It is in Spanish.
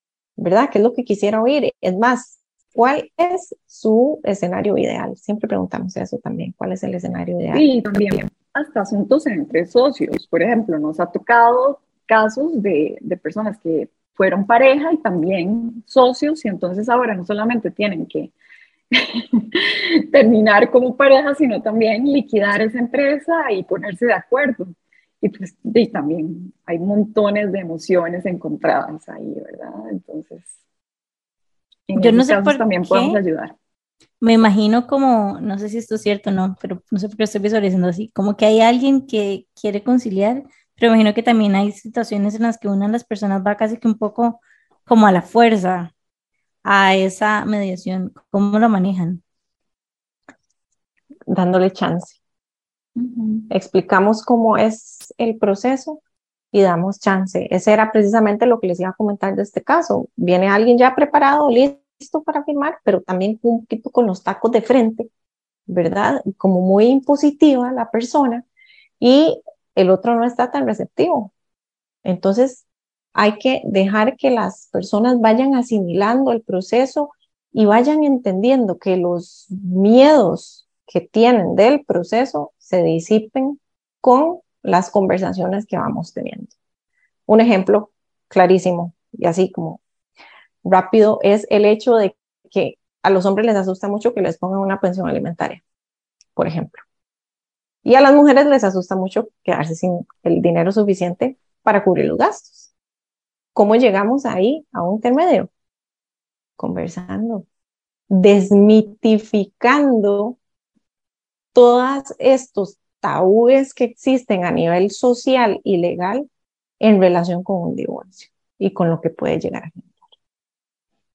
¿Verdad? ¿Qué es lo que quisiera oír? Es más, ¿cuál es su escenario ideal? Siempre preguntamos eso también. ¿Cuál es el escenario ideal? Sí, también hasta asuntos entre socios. Por ejemplo, nos ha tocado casos de, de personas que fueron pareja y también socios y entonces ahora no solamente tienen que terminar como pareja, sino también liquidar esa empresa y ponerse de acuerdo. Y pues y también hay montones de emociones encontradas ahí, ¿verdad? Entonces, en Yo no sé por también qué. podemos ayudar. Me imagino como, no sé si esto es cierto o no, pero no sé por qué estoy visualizando así, como que hay alguien que quiere conciliar, pero imagino que también hay situaciones en las que una de las personas va casi que un poco como a la fuerza a esa mediación. ¿Cómo lo manejan? Dándole chance. Ujú. explicamos cómo es el proceso y damos chance. Ese era precisamente lo que les iba a comentar de este caso. Viene alguien ya preparado, listo para firmar, pero también un poquito con los tacos de frente, ¿verdad? Como muy impositiva la persona y el otro no está tan receptivo. Entonces, hay que dejar que las personas vayan asimilando el proceso y vayan entendiendo que los miedos que tienen del proceso se disipen con las conversaciones que vamos teniendo. Un ejemplo clarísimo y así como rápido es el hecho de que a los hombres les asusta mucho que les pongan una pensión alimentaria, por ejemplo. Y a las mujeres les asusta mucho quedarse sin el dinero suficiente para cubrir los gastos. ¿Cómo llegamos ahí a un intermedio? Conversando, desmitificando todos estos tabúes que existen a nivel social y legal en relación con un divorcio y con lo que puede llegar a generar.